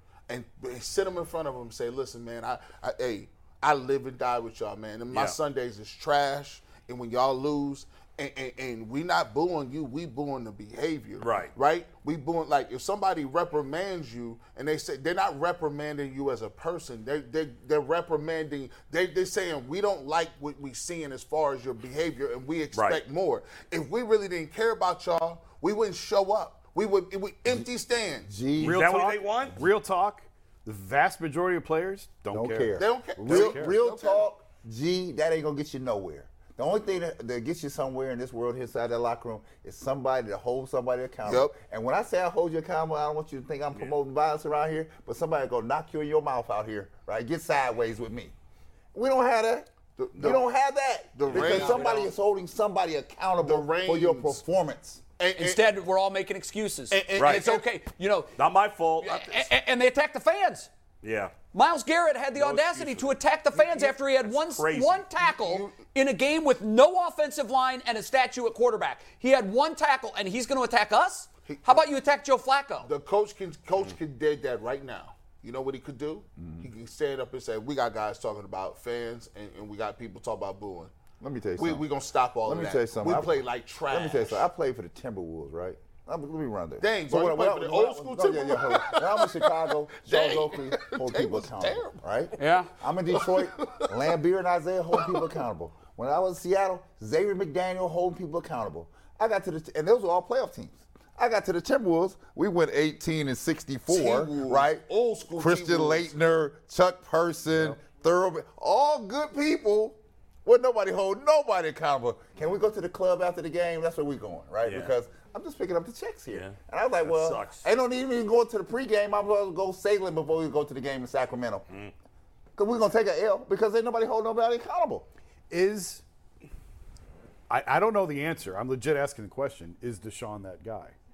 And, and sit them in front of them and say, listen, man, I, I hey, I live and die with y'all, man. And my Yeah. Sundays is trash. And when y'all lose. And, and, and we not booing you, we booing the behavior. Right. Right? We booing like if somebody reprimands you and they say they're not reprimanding you as a person. They they they're reprimanding they they're saying we don't like what we seeing as far as your behavior and we expect more. If we really didn't care about y'all, we wouldn't show up. We would it would empty stands. Gee, Real- Is that what they want? Real talk. The vast majority of players don't, don't care. They don't care. Real, They don't real care. talk. Gee, that ain't gonna get you nowhere. The only thing that, that gets you somewhere in this world inside that locker room is somebody to hold somebody accountable. Yep. And when I say I hold you accountable, I don't want you to think I'm promoting violence around here, but somebody gonna knock you in your mouth out here, right? Get sideways with me. We don't have that. The- we the- don't have that. the because reins- somebody is holding somebody accountable The for your reins. performance. And- and- Instead, we're all making excuses. And- and- And Right. It's okay. You know, Not my fault. a- a- and they attack the fans. yeah. Miles Garrett had the audacity excuses. to attack the fans after he had one crazy. one tackle in a game with no offensive line and a statue at quarterback. He had one tackle, and he's going to attack us. How about you attack Joe Flacco? The coach can coach can did that right now. You know what he could do? He can stand up and say, "We got guys talking about fans, and, and we got people talking about booing." Let me tell you we, something. We gonna stop all Let of me that. tell you something. We I- play like trash. Let me tell you something. I played for the Timberwolves, right? I'm, let me run there. Dang, bro, you played for the old school no, yeah, yeah, hold on. When I'm in Chicago, Dang. Charles Oakley hold They people was accountable, terrible. right? Yeah. I'm in Detroit, Lambeer and Isaiah hold people accountable. When I was in Seattle, Xavier McDaniel holding people accountable. I got to the and those were all playoff teams. I got to the Timberwolves. We went 18 and 64, T-Wolves, right? old school Christian T-Wolves. Leitner, Chuck Person, Thurman, all good people. Where nobody hold nobody accountable. Can we go to the club after the game? That's where we going, right? Yeah. Because I'm just picking up the checks here. Yeah. And I was like, That well, sucks. they don't even go to the pregame. I'm going to go sailing before we go to the game in Sacramento. Mm. Because we're going to take an L because ain't nobody hold nobody accountable. Is I, I don't know the answer. I'm legit asking the question. Is Deshaun that guy?